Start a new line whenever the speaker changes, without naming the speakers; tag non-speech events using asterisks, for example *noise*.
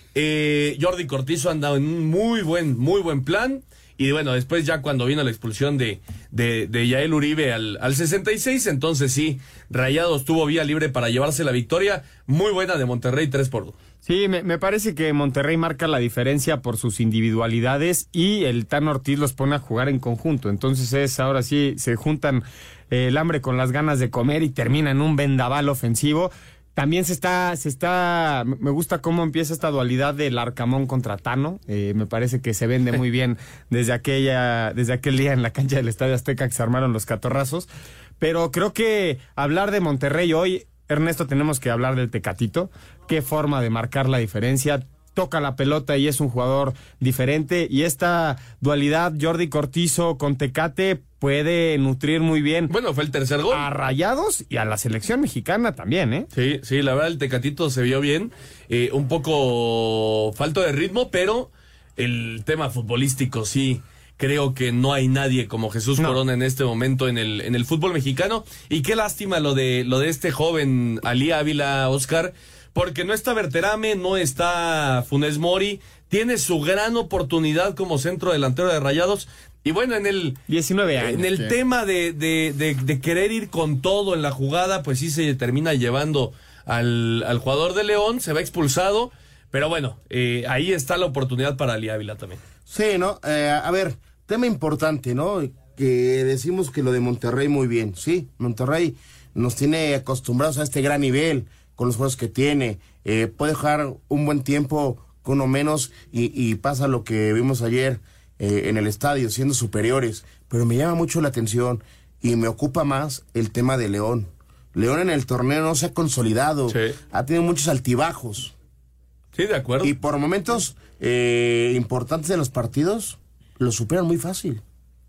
Eh, Jordi Cortizo andaba en un muy buen, muy buen plan. Y bueno, después ya cuando vino la expulsión de, de, de Yael Uribe al, al 66, entonces sí, Rayados tuvo vía libre para llevarse la victoria. Muy buena de Monterrey, 3 por 2.
Sí, me, me parece que Monterrey marca la diferencia por sus individualidades y el Tan Ortiz los pone a jugar en conjunto. Entonces es ahora sí, se juntan eh, el hambre con las ganas de comer y terminan un vendaval ofensivo. También se está, se está, me gusta cómo empieza esta dualidad del Arcamón contra Tano. Eh, me parece que se vende muy *laughs* bien desde aquella, desde aquel día en la cancha del Estadio Azteca que se armaron los catorrazos. Pero creo que hablar de Monterrey hoy, Ernesto, tenemos que hablar del Tecatito. Qué forma de marcar la diferencia. Toca la pelota y es un jugador diferente. Y esta dualidad, Jordi Cortizo con Tecate, puede nutrir muy bien.
Bueno, fue el tercer gol.
A Rayados y a la selección mexicana también, ¿eh?
Sí, sí, la verdad el Tecatito se vio bien, eh, un poco falto de ritmo, pero el tema futbolístico sí Creo que no hay nadie como Jesús Corona en este momento en el, en el fútbol mexicano. Y qué lástima lo de, lo de este joven Ali Ávila, Oscar, porque no está Berterame, no está Funes Mori, tiene su gran oportunidad como centro delantero de Rayados. Y bueno, en el
19 años.
En el
sí.
tema de, de, de, de querer ir con todo en la jugada, pues sí se termina llevando al, al jugador de León, se va expulsado. Pero bueno, eh, ahí está la oportunidad para Ali Ávila también.
Sí, ¿no? Eh, a ver, tema importante, ¿no? Que decimos que lo de Monterrey muy bien, sí. Monterrey nos tiene acostumbrados a este gran nivel con los juegos que tiene. Eh, puede jugar un buen tiempo con uno menos y, y pasa lo que vimos ayer eh, en el estadio, siendo superiores. Pero me llama mucho la atención y me ocupa más el tema de León. León en el torneo no se ha consolidado, ha tenido muchos altibajos.
Sí, de acuerdo.
Y por momentos eh, importantes de los partidos lo superan muy fácil.